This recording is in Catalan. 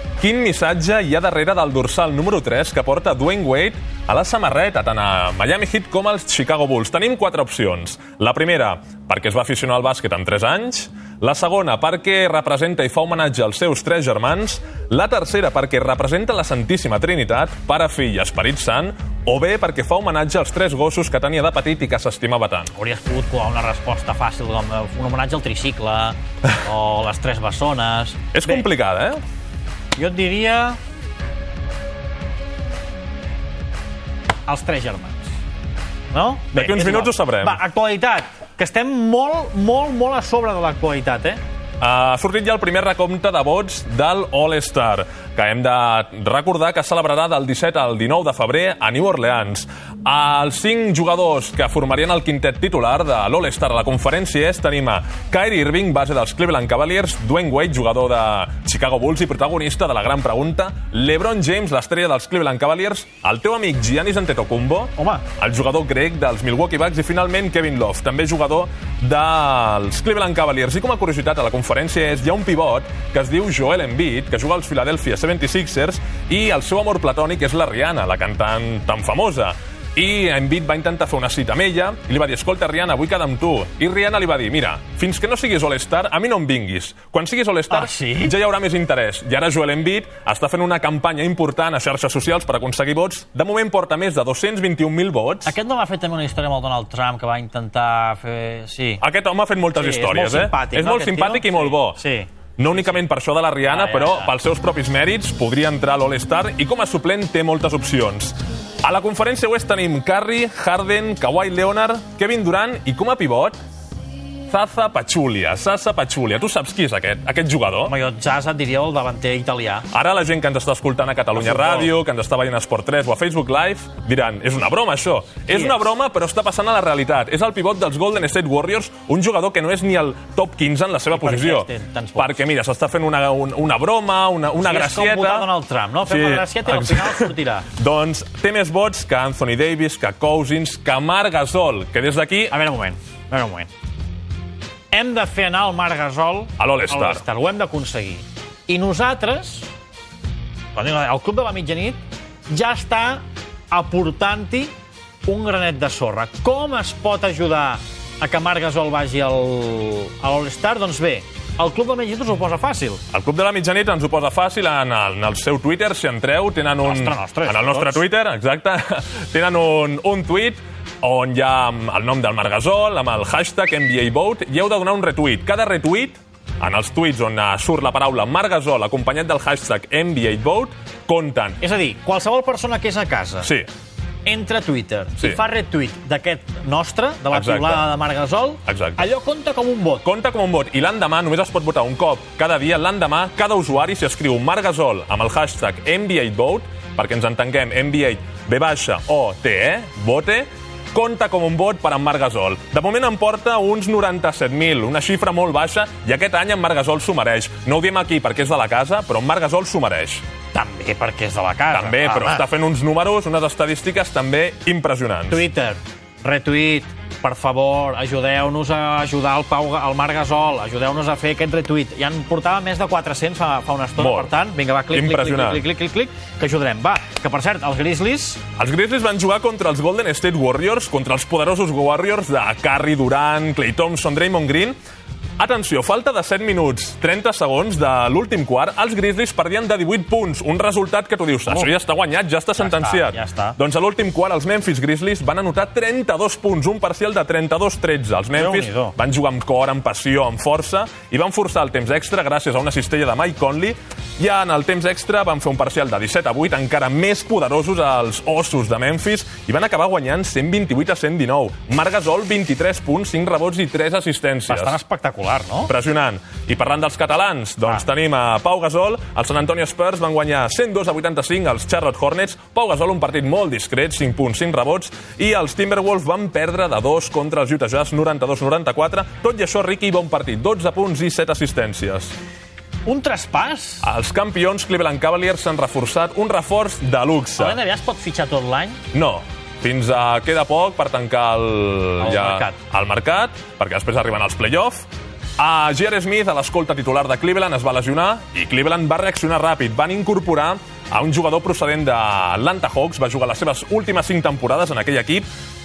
quin missatge hi ha darrere del dorsal número 3 que porta Dwayne Wade a la samarreta, tant a Miami Heat com als Chicago Bulls? Tenim quatre opcions. La primera, perquè es va aficionar al bàsquet amb 3 anys. La segona, perquè representa i fa homenatge als seus tres germans. La tercera, perquè representa la Santíssima Trinitat, pare, fill i esperit sant. O bé, perquè fa homenatge als tres gossos que tenia de petit i que s'estimava tant. Hauries pogut colar una resposta fàcil, com eh, un homenatge al tricicle, o les tres bessones... És Bé, complicada, eh? Jo et diria... Els tres germans. No? D'aquí uns és minuts igual. ho sabrem. Va, actualitat. Que estem molt, molt, molt a sobre de l'actualitat, eh? Ha sortit ja el primer recompte de vots del All-Star, que hem de recordar que es celebrarà del 17 al 19 de febrer a New Orleans. Els cinc jugadors que formarien el quintet titular de l'All-Star a la conferència és tenim a Kyrie Irving, base dels Cleveland Cavaliers, Dwayne Wade, jugador de Chicago Bulls i protagonista de la gran pregunta, LeBron James, l'estrella dels Cleveland Cavaliers, el teu amic Giannis Antetokounmpo, Home. el jugador grec dels Milwaukee Bucks i, finalment, Kevin Love, també jugador dels Cleveland Cavaliers. I com a curiositat, a la conferència és hi ha un pivot que es diu Joel Embiid, que juga als Philadelphia 76ers, i el seu amor platònic és la Rihanna, la cantant tan famosa. I Embiid va intentar fer una cita amb ella i li va dir, escolta, Rihanna, vull quedar amb tu. I Rihanna li va dir, mira, fins que no siguis All-Star, a mi no em vinguis. Quan siguis All-Star, Ah, sí? ja hi haurà més interès. I ara Joel Embiid està fent una campanya important a xarxes socials per aconseguir vots. De moment porta més de 221.000 vots. Aquest no va fer també una història amb el Donald Trump, que va intentar fer... Sí. Aquest home ha fet moltes Sí, és Ah, històries, molt simpàtic, eh? És no, molt aquest simpàtic tio? i molt bo. Sí, sí. No únicament per això de la Rihanna, Ah, ja però està. pels seus propis mèrits podria entrar a l'All-Star i com a suplent té moltes opcions. A la conferència oest tenim Curry, Harden, Kawhi Leonard, Kevin Durant i com a pivot, Zaza Pachulia. Zaza Pachulia. Tu saps qui és aquest, aquest jugador? Home, jo Zaza et diria el davanter italià. Ara la gent que ens està escoltant a Catalunya A futbol. Ràdio, que ens està veient a Esport 3 o a Facebook Live, diran, és una broma això. és una és? broma, però està passant a la realitat. És el pivot dels Golden State Warriors, un jugador que no és ni el top 15 en la seva per què posició. té tants vots? Perquè, mira, s'està fent una, un, una broma, una, una Sí, gracieta... És com votar Donald Trump, no? Fem Sí, sí. la gracieta i al exacte. final sortirà. Doncs té més vots que Anthony Davis, que Cousins, que Marc Gasol, que des d'aquí A veure un moment, a veure un moment. Hem de fer anar el Marc Gasol A l'All-Star. a l'All-Star, Ho hem d'aconseguir. I nosaltres, quan dic el Club de la Mitjanit, ja està aportant-hi un granet de sorra. Com es pot ajudar a que Marc Gasol vagi al, a l'All-Star? Doncs bé, el Club de la Mitjanit us ho posa fàcil. El Club de la Mitjanit ens ho posa fàcil en el, en el seu Twitter, si entreu, tenen un... Nostre, nostre, en el nostre tots. Twitter, exacte, tenen un, un tuit on hi ha el nom del Margasol, amb el hashtag NBAVote, i heu de donar un retuit. Cada retuit, en els tuits on eh, surt la paraula Margasol acompanyat del hashtag NBAVote, compten. És a dir, qualsevol persona que és a casa, Sí, entra a Twitter Sí. sí. i fa retweet d'aquest nostre, de la Exacte. piulada de Marc Gasol, Exacte. allò compta com un vot. compta com un vot. I l'endemà només es pot votar un cop. Cada dia, l'endemà, cada usuari s'hi escriu Margasol amb el hashtag NBAVote, perquè ens entenguem, NBA B baixa O T E, vote, compta com un vot per en Marc Gasol. De moment en porta uns 97.000, una xifra molt baixa, i aquest any en Marc Gasol s'ho mereix. No ho diem aquí perquè és de la casa, però en Marc Gasol s'ho mereix. També perquè és de la casa. També, clar, però home. està fent uns números, unes estadístiques també impressionants. Twitter, retuit, per favor, ajudeu-nos a ajudar el Pau, el Marc Gasol, ajudeu-nos a fer aquest retuit. Ja en portava més de 400 fa, fa una estona, Molt. per tant, vinga, va, clic, clic, clic, Impressionant. clic, clic, clic, clic, que ajudarem. Va, que per cert, els Grizzlies Els Grizzlies van jugar contra els Golden State Warriors, contra els poderosos Warriors de Curry, Durant, Clay Thompson, Draymond Green. Atenció, falta de 7 minuts, 30 segons de l'últim quart, els Grizzlies perdien de 18 punts, un resultat que tu dius, això ja està guanyat, ja està sentenciat. Oh. ja està. Doncs a l'últim quart els Memphis Grizzlies van anotar 32 punts, un parcial de 32-13. Els Memphis Déu-n'hi-do. van jugar amb cor, amb passió, amb força i van forçar el temps extra gràcies a una cistella de Mike Conley. I en el temps extra van fer un parcial de 17 a 8, encara més poderosos els Ossos de Memphis, i van acabar guanyant 128 a 119. Marc Gasol, 23 punts, 5 rebots i 3 assistències. bastant espectacular. espectacular, no? Impressionant. I parlant dels catalans, doncs Ah. tenim a Pau Gasol. Els San Antonio Spurs van guanyar 102 a 85 als Charlotte Hornets. Pau Gasol un partit molt discret, 5 punts, 5 rebots. I els Timberwolves van perdre de 2 contra els Utah Jazz, 92-94. Tot i això, Ricky, bon partit, 12 punts i 7 assistències. Un traspàs? Els campions Cleveland Cavaliers s'han reforçat un reforç de luxe. A l'NBA es pot fitxar tot l'any? No, fins a queda poc per tancar el, El mercat. el mercat, perquè després arriben els play-off. A J.R. Smith, a l'escolta titular de Cleveland, es va lesionar i Cleveland va reaccionar ràpid. Van incorporar a un jugador procedent d'Atlanta Hawks, va jugar les seves últimes 5 temporades en aquell equip,